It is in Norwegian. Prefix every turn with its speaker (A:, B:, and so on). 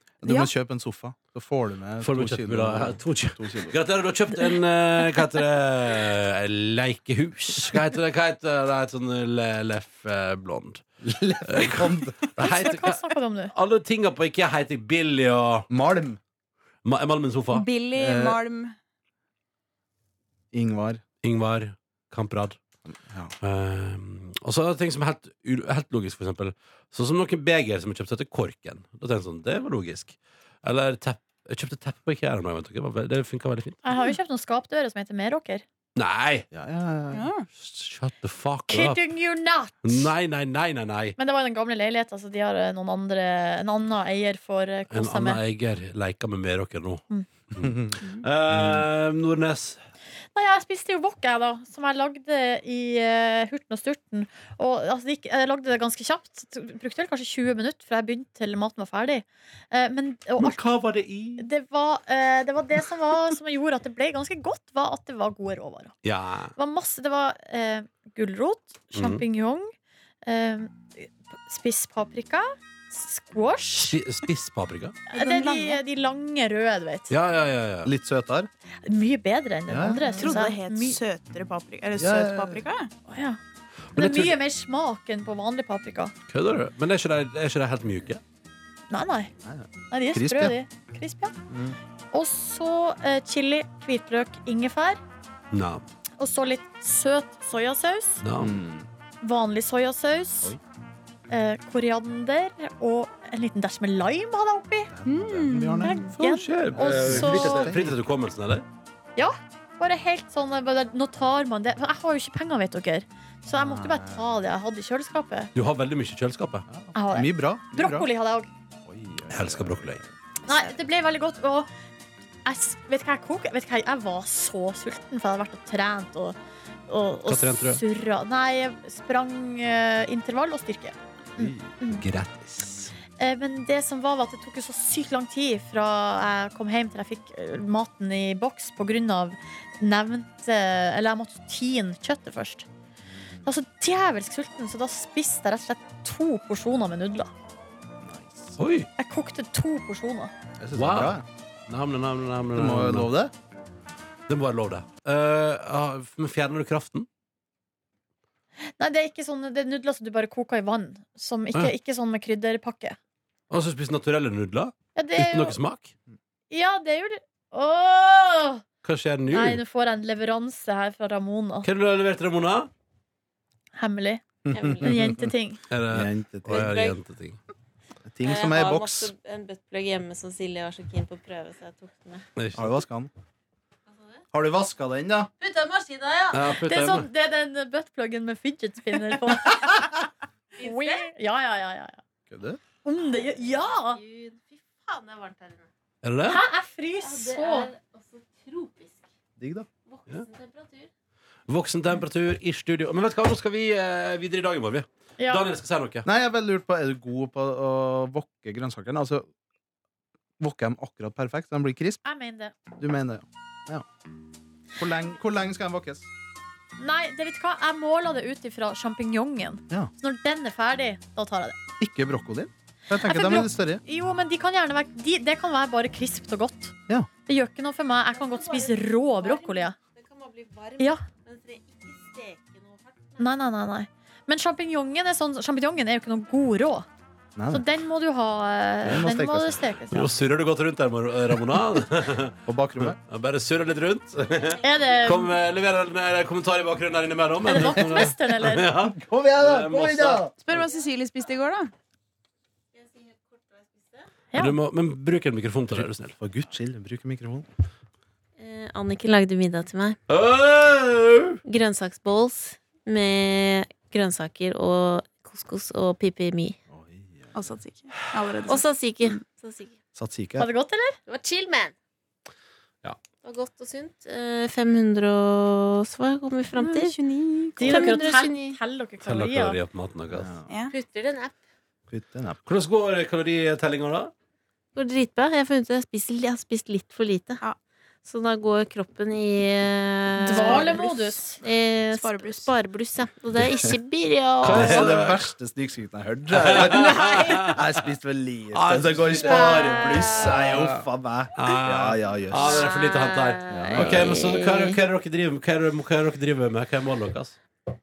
A: Du
B: Ja.
A: må kjøpe en sofa. Så får du med
C: Får du
A: to kilo.
C: kjøttbuller? Ja, to kilo.
A: To kilo.
C: Gratulerer, du har kjøpt en eh, Hva heter det? eh, Leikehus? Hva heter det? Hva heter det? Et sånn le, leff eh, blond. Eh, Det
D: Hva,
C: heter,
D: hva
C: hva-
D: snakker du om nå?
C: alle tinga på IKEA heter Billy og
A: Malm.
C: Ma- eh, Malmen Sofa.
B: Billy,
A: Eh,
B: Malm
A: Ingvar.
C: Ingvar Kamprad.
A: Ja.
C: Ehm, og så er det ting som er helt, u- helt logisk, for eksempel. Sånn som noen beger som er kjøpt etter Korken. Da tenker jeg sånn, Det var logisk. Eller tepp. Jeg kjøpte teppe på IKEA. her om dagen, vet dere. Det var ve- Det funka veldig fint.
D: Jeg har jo kjøpt noen skapdører som heter Meråker.
C: Nei!
A: Ja, ja, ja.
B: ja.
C: Shut the fuck up.
D: Kidding you not!
C: Nei, nei, nei, nei. nei.
D: Men det var jo den gamle leiligheten, så de har eh, noen andre, en annen eier for eh,
C: En
D: kose seg
C: annen
D: med.
C: Mm. eier leker med mer dere nå.
D: Mm.
C: Eh, Nordnes.
D: Nei, jeg spiste jo wok, jeg, da. Som jeg lagde i eh, Hurten og Sturten. Og altså, det gikk, jeg lagde det ganske kjapt. T- Brukte vel kanskje 20 minutter fra jeg begynte til maten var ferdig. Eh, men, og alt,
C: hva var det i?
D: det, var, eh, det var det som, var, som gjorde at det ble ganske godt, var at det var gode råvarer.
C: Ja.
D: Det var masse Det var eh, gulrot,
C: Mhm.
D: sjampinjong, eh, spiss paprika, squash
C: Ski- Spisspaprika?
D: Eh, Det er de, de lange røde, du vet.
C: Ja, ja, ja. ja.
A: Litt søtere.
D: Mye bedre enn den
A: Ja.
D: andre.
B: Jeg
D: synes
B: trodde det
D: jeg.
B: het
D: My-
B: søtere paprika. Eller
A: Ja, ja,
B: søt
A: ja.
B: paprika. jeg.
D: Å, ja.
C: Men
D: Men
C: jeg
D: det er mye mer smak enn på vanlig paprika.
C: Kødder du? Men er ikke de- er ikke de helt mjuke?
D: Nei, nei.
A: Nei, nei.
D: nei de er
A: Crisp, Mm.
D: sprø, de. Crisp, ja. Og så eh, chili, hvitløk, ingefær.
C: Nam,
D: Og så litt søt soyasaus.
C: nam.
A: Mm.
D: Vanlig soyasaus.
A: Oi.
D: Eh, koriander og en liten dash med lime hadde jeg oppi.
A: Mm. Bjarne.
D: Leggen.
A: Faen, skjer.
D: Og så
C: Eh, Fritt etter hukommelsen, eller?
D: Bare helt sånn bare, Nå tar man det. For jeg har jo ikke penger, vet dere. Så jeg måtte jo bare ta det jeg hadde i kjøleskapet.
C: Du har veldig mye i kjøleskapet.
D: Jeg har det.
A: Mye bra. Mye bra.
D: Brokkoli hadde jeg òg.
A: Oi, oi, oi.
C: Jeg elsker brokkoli.
D: Nei, det ble veldig godt. Og jeg, s- vet du hva jeg koker? Vet du hva, jeg var så sulten, for jeg hadde vært og trent og, og,
C: Hva trente du?
D: og surra. Nei, jeg sprang eh, intervall og styrke.
C: Grattis.
D: Eh, men det som var, var at det tok jo så sykt lang tid fra jeg kom hjem til jeg fikk eh, maten i boks på grunn av nevnte Eller jeg måtte tine kjøttet først. Jeg var så djevelsk sulten, så da spiste jeg rett og slett to porsjoner med nudler.
C: Oi!
D: Jeg kokte to porsjoner.
A: Jeg synes det
C: Wow. Mm.
A: er bra. jeg.
C: Nam, nam, nam, nam,
A: Du
C: nam,
A: må jo
C: nam.
A: love det.
C: Det må være lov, det. Eh, ah, men fjerner du kraften?
D: Nei, det er ikke sånn, det er nudler som du bare koker i vann. Som ikke,
C: Ja.
D: ikke sånn med krydderpakke.
C: Og så spiser naturelle nudler
D: Ja, det er
C: uten
D: jo,
C: noe smak?
D: ja, det, er jo det. Åh!
C: Hva skjer nå?
D: Nei,
C: Hva
D: nå får jeg en leveranse her fra Ramona.
C: er det du har levert, Ramona?
D: Hemmelig. En
C: Mhm,
E: Hemmelig.
D: jenteting.
C: Er det Å,
A: Jenteting.
C: ja, det er jenteting.
A: Ting som er i
F: Jeg har
A: boks.
F: masse- en buttplug hjemme som Silje var så keen på å prøve, så jeg tok den med.
C: Det er ikke-
A: Har du vaska den? Har du vaska den, da?
F: Putta i maskina, ja!
C: Ja, putt
D: Det er,
C: det
D: sånn,
C: med.
D: det er den buttpluggen med fidget spinner på. Wee. Ja, ja, ja. ja. ja.
A: Kødder du?
D: Om det Ja!
F: Gud, fy faen, det er varmt her inne.
C: Er det det?
D: Hæ, jeg fryser så.
F: også tropisk.
A: Digg, da.
F: Voksen temperatur.
C: Voksen temperatur i studio. Men vet du hva, nå skal vi eh, videre i dag i morgen. vi.
D: Ja.
C: Daniel skal si noe.
A: Nei, jeg er veldig lurt på Er du god på å vokke grønnsakene? Altså, vokker jeg dem akkurat perfekt, så de blir krisp?
D: Jeg mener det.
A: Du mener det, ja. ja. Hvor lenge, hvor lenge skal de vokkes?
D: Nei, det vet du hva? jeg måla det ut ifra sjampinjongen.
A: Ja.
D: Så når den er ferdig, da tar jeg det.
A: Ikke brokkolien? For
D: Ja,
A: jeg
F: Altså,
A: tenker
D: for
A: de er litt større.
D: Jo, men de kan gjerne være de, Det kan være bare krispt og godt.
A: Ja.
D: Det gjør ikke noe for meg. Jeg kan godt spise rå brokkoli. jeg.
F: Den kan bare bli varm,
D: Ja.
F: men den trenger ikke steke noe hardt.
D: Nei, nei, nei. nei. Men sjampinjongen er, sånn, champinjongen er jo ikke noe god rå,
A: Nei,
D: så
A: nei.
D: den må du ha eh,
A: Den må
D: Den må det
A: stekes.
D: stekes.
C: Nå
D: Ja.
C: surrer du godt rundt der, Mar- Ramona.
A: På bakrommet.
C: Bare surrer litt rundt.
D: Er det,
C: Kom, eh, Lever en eh, kommentar i bakgrunnen der innimellom.
D: er det vaktmesteren, eller?
C: Ja.
A: Kom igjen,
C: da! Kom igjen, da!
B: Spør hva Cecilie spiste i går, da.
F: Jeg sier helt kort hva jeg spiste.
D: Ja.
C: Du må, men bruk en mikrofon til det, er du snill.
A: For guds skyld, bruk mikrofon.
F: Eh, Anniken lagde middag til meg. Grønnsaksbowls med grønnsaker og couscous og pipimi.
B: Og satsiki. Jeg har Allerede
F: Og
B: sagt.
F: tzatziki. Tzatziki.
A: Satsiki.
D: Var det godt, eller?
F: Det var chill, man.
C: Ja.
F: Det var godt og sunt. Eh, 500 og så hva kom vi fram til.
B: 29
D: Driver dere og tell-
F: 529.
D: teller dere
C: Tell dere
D: kalorier?
C: kalorier på maten deres.
A: Ja.
F: Putter den app.
A: Putt en app.
C: Hvordan går kaloritellinga, da?
F: Går dritbra. Jeg har funnet ut at jeg spiser li- jeg har spist litt for lite.
B: Ja.
F: Så da går kroppen i eh,
D: Dvalemodus.
F: eh, sp-
B: Sparebluss.
F: Sparebluss, ja. Og det er ikke
A: Hva
F: bra.
A: er Ah, det verste snikskryten jeg har hørt? Jeg har spist for lite,
C: Ah,
A: så går i sparebluss. Nei, uff a meg. Ja, ja, jøss.
C: Ja, Ah. det er for lite å hente her.
F: Eh,
C: Ok, men så, hva, er, hva, er det dere driver, hva, er det, hva er det dere driver med? Hva er målet deres?